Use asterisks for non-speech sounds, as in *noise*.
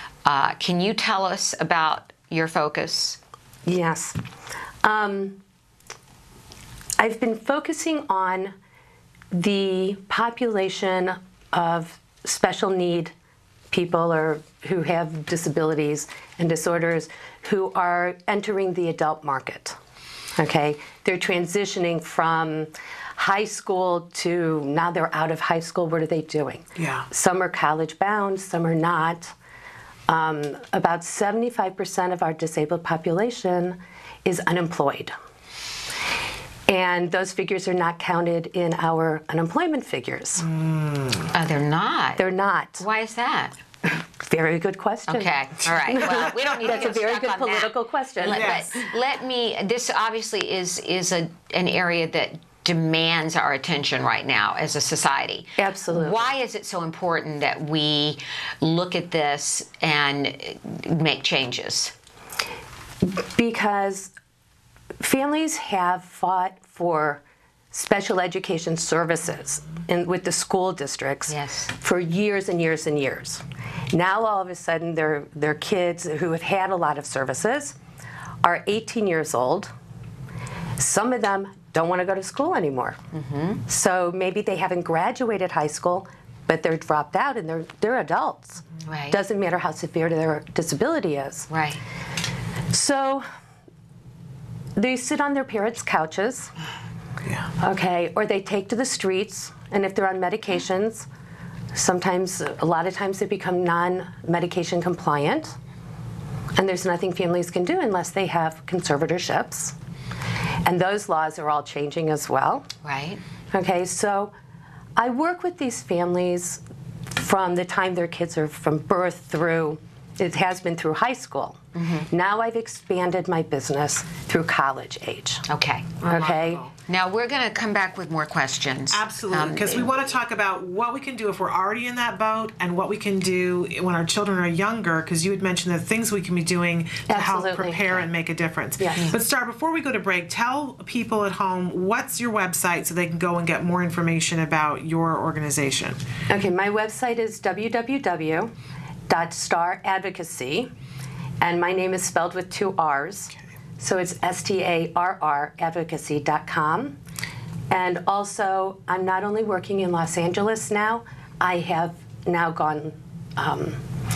Uh, can you tell us about your focus? Yes. Um, I've been focusing on the population of special need people or who have disabilities and disorders who are entering the adult market. Okay? They're transitioning from high school to now they're out of high school. What are they doing? Yeah. Some are college bound, some are not. Um, about 75% of our disabled population is unemployed. And those figures are not counted in our unemployment figures. Oh, they're not. They're not. Why is that? Very good question. Okay, all *laughs* right. Well, we don't need That's to a get very stuck good on that. political question. Let, Yes. but let me. This obviously is is a an area that demands our attention right now as a society. Absolutely. Why is it so important that we look at this and make changes? because families have fought for special education services in, with the school districts Yes. for years and years and years. Now all of a sudden their their kids who have had a lot of services are 18 years old. Some of them don't want to go to school anymore. Mm-hmm. So maybe they haven't graduated high school, but they're dropped out and they're they're adults. Right. Doesn't matter how severe their disability is. Right. So they sit on their parents' couches, Yeah. okay, or they take to the streets, and if they're on medications, sometimes, a lot of times, they become non medication compliant, and there's nothing families can do unless they have conservatorships. And those laws are all changing as well. Right. Okay, so I work with these families from the time their kids are from birth through, it has been through high school. Now I've expanded my business through college age. Okay. Okay? Remarkable. Now we're going to come back with more questions. Absolutely, because we want to talk about what we can do if we're already in that boat, and what we can do when our children are younger. Because you had mentioned the things we can be doing to help Absolutely. prepare and make a difference. Yes. Mhm. But Star, before we go to break, tell people at home what's your website so they can go and get more information about your organization. *laughs* Okay, my website is www.staradvocacy, and my name is spelled with two R's. So it's S T A R R advocacy.com. And also, I'm not only working in Los Angeles now, I have now gone um,